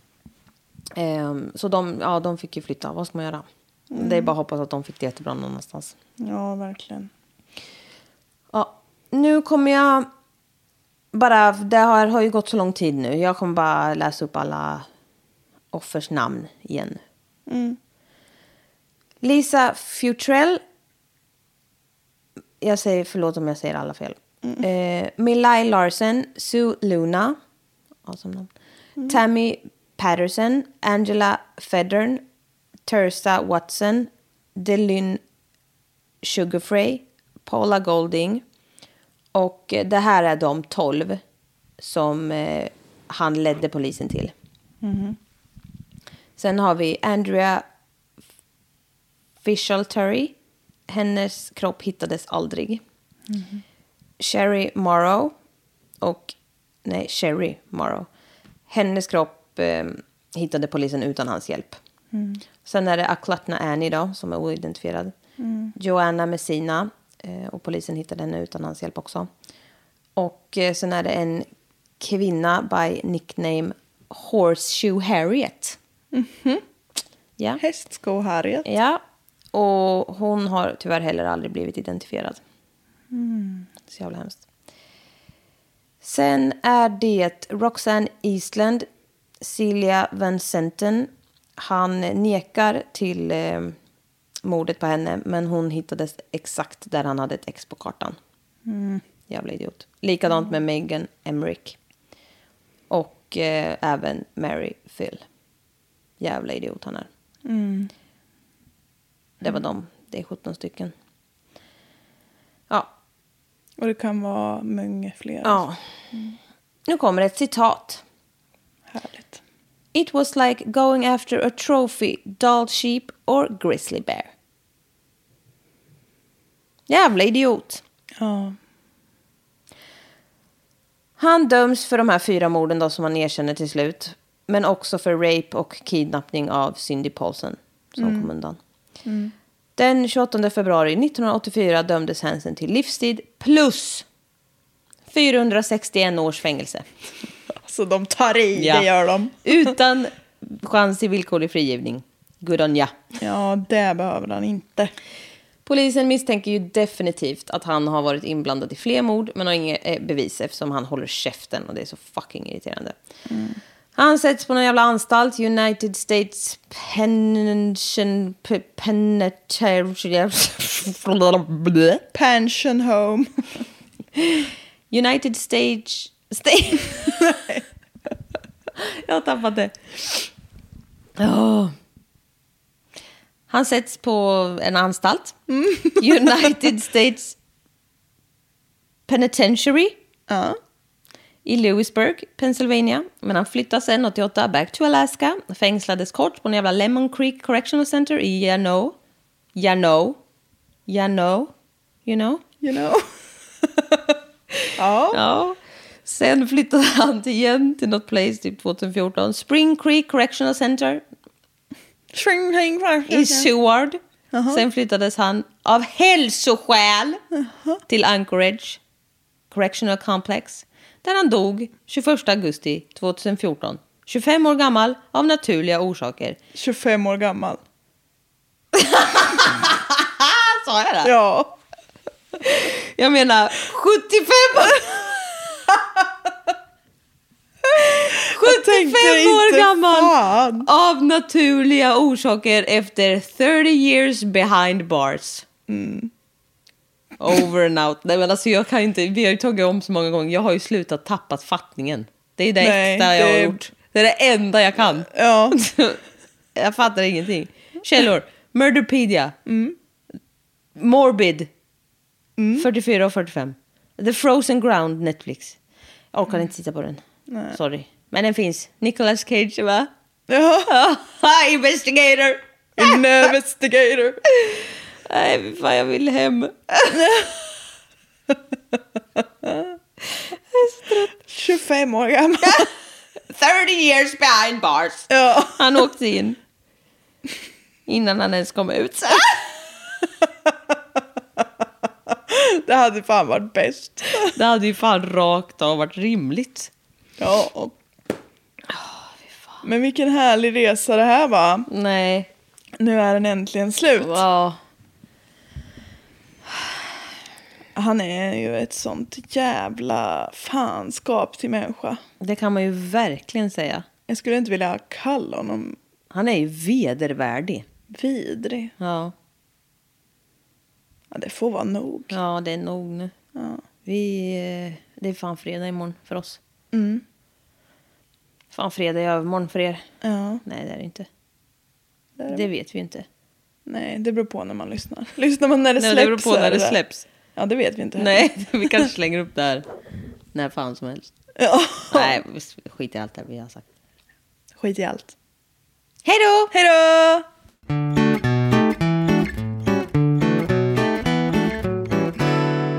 Ehm, så de, ja, de fick ju flytta. Vad ska man göra? Det är bara att hoppas att de fick det jättebra någon annanstans. Ja, verkligen. Ja, nu kommer jag bara, det har, har ju gått så lång tid nu. Jag kommer bara läsa upp alla offers namn igen. Lisa Futrell. Jag säger, förlåt om jag säger alla fel. Eh, Milai Larsen, Sue Luna. Awesome namn. Tammy Patterson, Angela Federn, Tersa Watson, Delyn Sugarfrey, Paula Golding. Och eh, det här är de tolv som eh, han ledde polisen till. Sen har vi Andrea Fishelterry. Hennes kropp hittades aldrig. Sherry Morrow och... Nej, Sherry Morrow. Hennes kropp eh, hittade polisen utan hans hjälp. Sen är det Aklatna Annie då, som är oidentifierad. Joanna Messina. Eh, och polisen hittade henne utan hans hjälp också. Och eh, sen är det en kvinna by nickname Horseshoe Harriet. Ja. Hästsko-Harriet. Ja, och hon har tyvärr heller aldrig blivit identifierad. Så jävla hemskt. Sen är det Roxanne Eastland, Celia Vincenten. Han nekar till eh, mordet på henne, men hon hittades exakt där han hade ett X på kartan. Jävla idiot. Likadant med Megan Emmerich. Och eh, även Mary Phil. Jävla idiot han är. Det var de. Det är 17 stycken. Ja. Och det kan vara många fler. ja. Nu kommer ett citat. Härligt. It was like going after a trophy, doll sheep or grizzly bear. Jävla idiot. Ja. Han döms för de här fyra morden då som han erkänner till slut. Men också för rape och kidnappning av Cindy Paulsen som Mm. kom undan. Den 28 februari 1984 dömdes Hansen till livstid plus 461 års fängelse. Alltså de tar i, Ja. det gör de. Utan chans till villkorlig frigivning. Good on ya. Ja, det behöver han inte. Polisen misstänker ju definitivt att han har varit inblandad i fler mord men har inga eh, bevis eftersom han håller käften och det är så fucking irriterande. Han sätts på någon jävla anstalt, United States Pension... Pe- Penitentiary... Pension home. United Stage... Stage... Jag har tappat det. Åh. Han sätts på en anstalt. United States Penitentiary Ja. i Lewisburg, Pennsylvania. Men han flyttas sen 88 back to Alaska. Fängslades kort på en jävla Lemon Creek Correctional Center i Yano. Yano. Yano. You know? You know. ja. Ja. Sen flyttade han till igen till något place typ 2014. Spring Creek Correctional Center Tring, tring, tring, tring. i Seward. Sen flyttades han av hälsoskäl till Anchorage Correctional Complex. Där han dog 21 augusti 2014. 25 år gammal av naturliga orsaker. 25 år gammal. Sa jag det? Ja. Jag menar 75 år! 75 tänkte år inte, gammal fan. av naturliga orsaker efter 30 years behind bars. Mm. Over and out. Nej men alltså jag kan inte, vi har ju tagit om så många gånger, jag har ju slutat tappat fattningen. Det är det Nej, enda jag har det- gjort. Det är det enda jag kan. Ja. jag fattar ingenting. Källor, Murderpedia, Mm. Morbid, 44 och 45. The Frozen Ground, Netflix. Jag orkar inte titta på den. Sorry. Men den finns. Nicolas Cage, va? Ah, ja. Investigator! Investigator. Nej, fy fan, jag vill hem. Jag är så trött. 25 år gammal. 30 years behind bars. Ja. Han åkte in. Innan han ens kom ut. Det hade fan varit bäst. Det hade ju fan rakt av varit rimligt. Ja. Men vilken härlig resa det här var. Nej. Nu är den äntligen slut. Ja. Han är ju ett sånt jävla fanskap till människa. Det kan man ju verkligen säga. Jag skulle inte vilja kalla honom Han är ju vedervärdig. vidrig. Ja. Ja, det får vara nog. Ja, det är nog nu. Ja. Vi, eh, det är fan fredag imorgon för oss. Mm. Fan fredag i övermorgon för er. Ja. Nej, det är det inte. är det. Det vet vi ju inte. Nej, det beror på när man lyssnar. Lyssnar man när det Nej, släpps? det beror på är när det där. släpps. Ja, det vet vi inte. heller. Nej, vi kanske slänger upp det här när fan som helst. Ja. Nej, skit i allt det vi har sagt. Skit i allt. Hej då! Hej då!